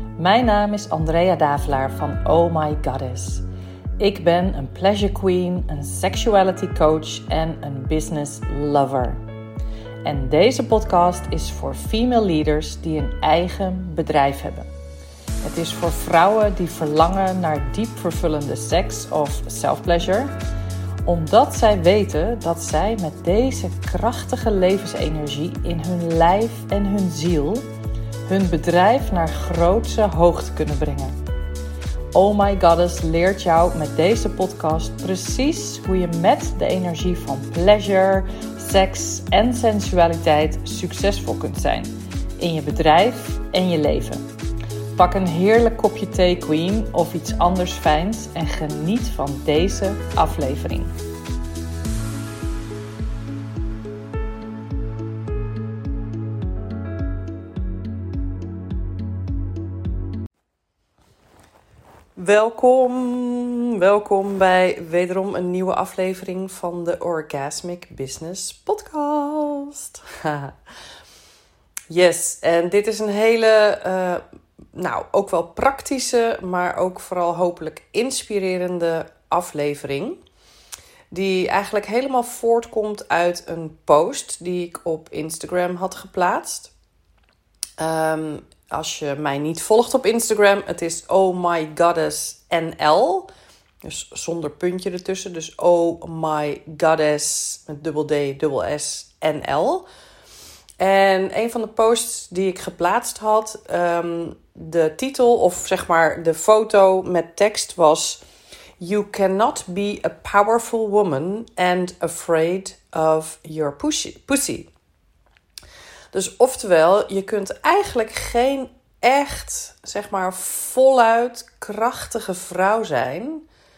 Mijn naam is Andrea Davelaar van Oh My Goddess. Ik ben een pleasure queen, een sexuality coach en een business lover. En deze podcast is voor female leaders die een eigen bedrijf hebben. Het is voor vrouwen die verlangen naar diep vervullende seks of self-pleasure omdat zij weten dat zij met deze krachtige levensenergie in hun lijf en hun ziel hun bedrijf naar grootse hoogte kunnen brengen. Oh My Goddess leert jou met deze podcast precies hoe je met de energie van pleasure, seks en sensualiteit succesvol kunt zijn in je bedrijf en je leven. Pak een heerlijk kopje thee, Queen, of iets anders fijns en geniet van deze aflevering. Welkom, welkom bij wederom een nieuwe aflevering van de Orgasmic Business Podcast. yes, en dit is een hele uh, nou, ook wel praktische, maar ook vooral hopelijk inspirerende aflevering. Die eigenlijk helemaal voortkomt uit een post die ik op Instagram had geplaatst. Um, als je mij niet volgt op Instagram, het is Oh My Goddess NL. Dus zonder puntje ertussen. Dus Oh My Goddess met dubbel D, dubbel S, NL. En een van de posts die ik geplaatst had, um, de titel of zeg maar de foto met tekst was: You cannot be a powerful woman and afraid of your pussy. Dus oftewel, je kunt eigenlijk geen echt, zeg maar, voluit krachtige vrouw zijn,